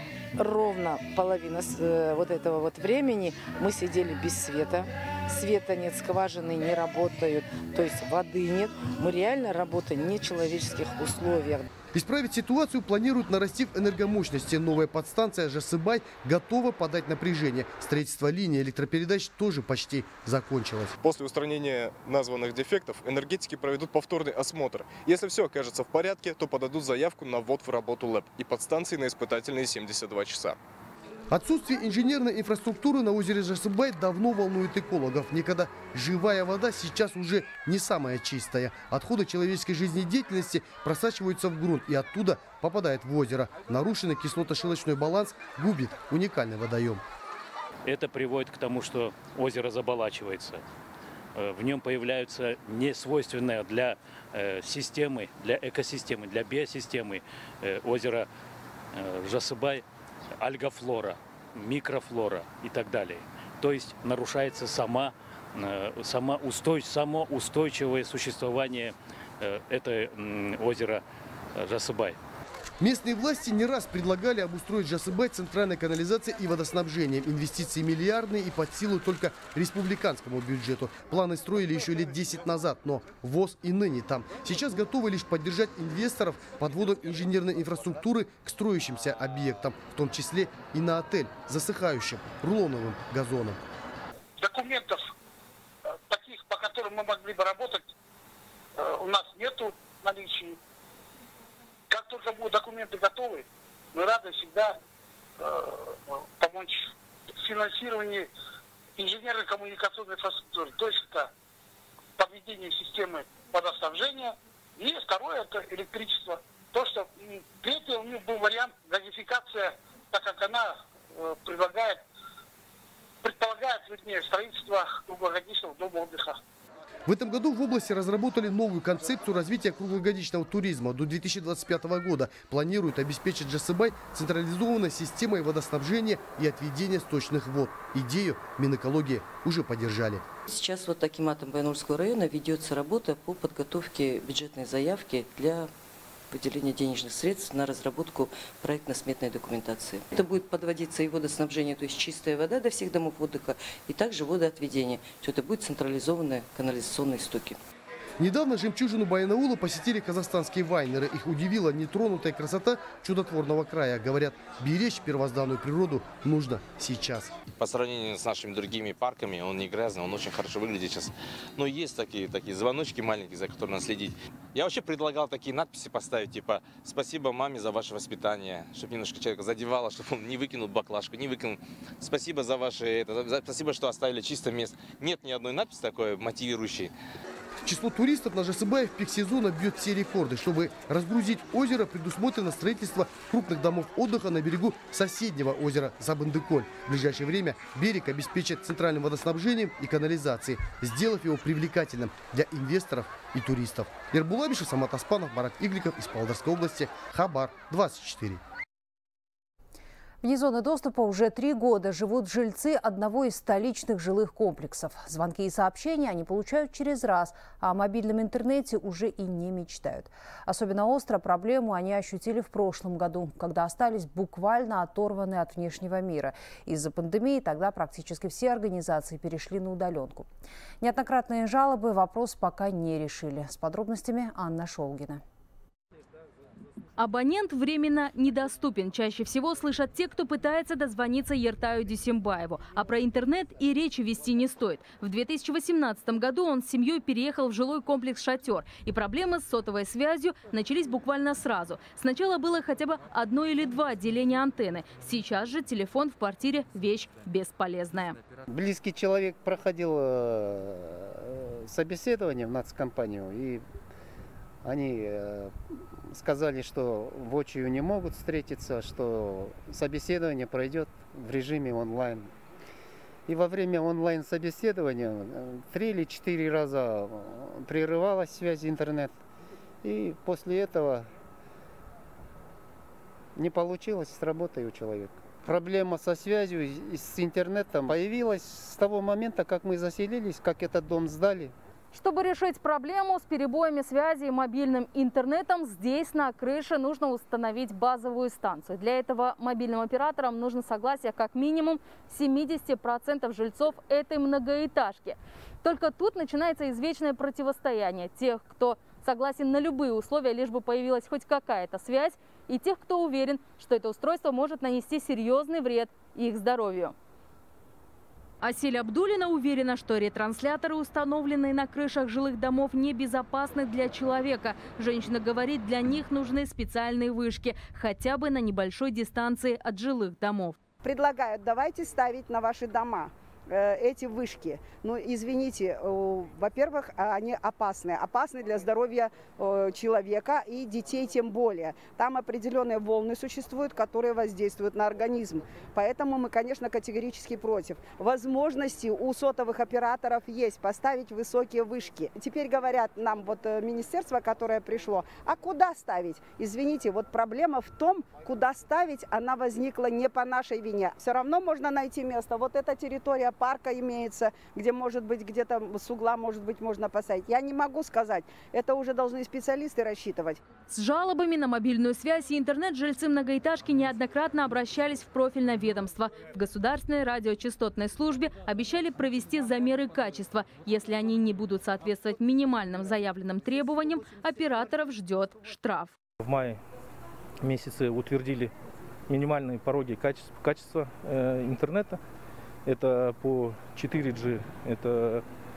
ровно половина э, вот этого вот времени мы сидели без света. Света нет, скважины не работают, то есть воды нет. Мы реально работаем в нечеловеческих условиях. Исправить ситуацию планируют, нарастив энергомощности. Новая подстанция «Жасыбай» готова подать напряжение. Строительство линии электропередач тоже почти закончилось. После устранения названных дефектов энергетики проведут повторный осмотр. Если все окажется в порядке, то подадут заявку на ввод в работу ЛЭП и подстанции на испытательные 72 часа. Отсутствие инженерной инфраструктуры на озере Жасыбай давно волнует экологов. Никогда живая вода сейчас уже не самая чистая. Отходы человеческой жизнедеятельности просачиваются в грунт и оттуда попадают в озеро. Нарушенный кислотно-щелочной баланс губит уникальный водоем. Это приводит к тому, что озеро заболачивается. Э, в нем появляются несвойственные для э, системы, для экосистемы, для биосистемы э, озера Жасыбай альгофлора, микрофлора и так далее. То есть нарушается сама, э, сама устой, само устойчивое существование э, этого озера Жасыбай. Местные власти не раз предлагали обустроить Жасыбай центральной канализацией и водоснабжением. Инвестиции миллиардные и под силу только республиканскому бюджету. Планы строили еще лет 10 назад, но ВОЗ и ныне там. Сейчас готовы лишь поддержать инвесторов подводом инженерной инфраструктуры к строящимся объектам, в том числе и на отель, засыхающим рулоновым газоном. Документов э, таких, по которым мы могли бы работать, э, у нас нету наличии. Только будут документы готовы, мы рады всегда э, помочь в финансировании инженерной коммуникационной инфраструктуры. То есть это подведение системы водоснабжения. И второе это электричество. То, что третье у них был вариант газификация, так как она э, предлагает, предполагает, вернее, строительство круглогодичного дома отдыха. В этом году в области разработали новую концепцию развития круглогодичного туризма. До 2025 года планируют обеспечить Джасыбай централизованной системой водоснабжения и отведения сточных вод. Идею Минэкологии уже поддержали. Сейчас вот таким атом Байнурского района ведется работа по подготовке бюджетной заявки для выделения денежных средств на разработку проектно-сметной документации. Это будет подводиться и водоснабжение, то есть чистая вода до всех домов отдыха, и также водоотведение. Все это будет централизованные канализационные стоки. Недавно жемчужину Баянаула посетили казахстанские вайнеры. Их удивила нетронутая красота чудотворного края. Говорят, беречь первозданную природу нужно сейчас. По сравнению с нашими другими парками, он не грязный, он очень хорошо выглядит сейчас. Но есть такие, такие звоночки маленькие, за которыми надо следить. Я вообще предлагал такие надписи поставить, типа «Спасибо маме за ваше воспитание», чтобы немножко человека задевало, чтобы он не выкинул баклажку, не выкинул. Спасибо за ваше это, спасибо, что оставили чистое место. Нет ни одной надписи такой мотивирующей. Число туристов на Жасыбае в пик сезона бьет все рекорды. Чтобы разгрузить озеро, предусмотрено строительство крупных домов отдыха на берегу соседнего озера Забандыколь. В ближайшее время берег обеспечат центральным водоснабжением и канализацией, сделав его привлекательным для инвесторов и туристов. Ербулабишев, Самат Аспанов, Марат Игликов из Павлодарской области. Хабар 24. Вне зоны доступа уже три года живут жильцы одного из столичных жилых комплексов. Звонки и сообщения они получают через раз, а о мобильном интернете уже и не мечтают. Особенно остро проблему они ощутили в прошлом году, когда остались буквально оторваны от внешнего мира. Из-за пандемии тогда практически все организации перешли на удаленку. Неоднократные жалобы вопрос пока не решили. С подробностями Анна Шолгина. Абонент временно недоступен. Чаще всего слышат те, кто пытается дозвониться Ертаю Дюсимбаеву. А про интернет и речи вести не стоит. В 2018 году он с семьей переехал в жилой комплекс «Шатер». И проблемы с сотовой связью начались буквально сразу. Сначала было хотя бы одно или два отделения антенны. Сейчас же телефон в квартире – вещь бесполезная. Близкий человек проходил э, собеседование в нацкомпанию и они э, сказали, что в очию не могут встретиться, что собеседование пройдет в режиме онлайн. И во время онлайн-собеседования э, три или четыре раза э, прерывалась связь интернет. И после этого не получилось с работой у человека. Проблема со связью с интернетом появилась с того момента, как мы заселились, как этот дом сдали. Чтобы решить проблему с перебоями связи и мобильным интернетом, здесь на крыше нужно установить базовую станцию. Для этого мобильным операторам нужно согласие как минимум 70% жильцов этой многоэтажки. Только тут начинается извечное противостояние тех, кто согласен на любые условия, лишь бы появилась хоть какая-то связь, и тех, кто уверен, что это устройство может нанести серьезный вред их здоровью. Асель Абдулина уверена, что ретрансляторы, установленные на крышах жилых домов, небезопасны для человека. Женщина говорит, для них нужны специальные вышки, хотя бы на небольшой дистанции от жилых домов. Предлагают, давайте ставить на ваши дома. Э, эти вышки. Ну, извините, во-первых, они опасны. Опасны для здоровья человека и детей тем более. Там определенные волны существуют, которые воздействуют на организм. Поэтому мы, конечно, категорически против. Возможности у сотовых операторов есть поставить высокие вышки. Теперь говорят нам вот э, министерство, которое пришло, а куда ставить? Извините, вот проблема в том, куда ставить, она возникла не по нашей вине. Все равно можно найти место. Вот эта территория парка имеется, где может быть где-то с угла, может быть, можно поставить. Я не могу сказать. Это уже должны специалисты рассчитывать. С жалобами на мобильную связь и интернет жильцы многоэтажки неоднократно обращались в профильное ведомство. В Государственной радиочастотной службе обещали провести замеры качества. Если они не будут соответствовать минимальным заявленным требованиям, операторов ждет штраф. В мае месяце утвердили минимальные пороги качества, качества э, интернета. Это по 4G это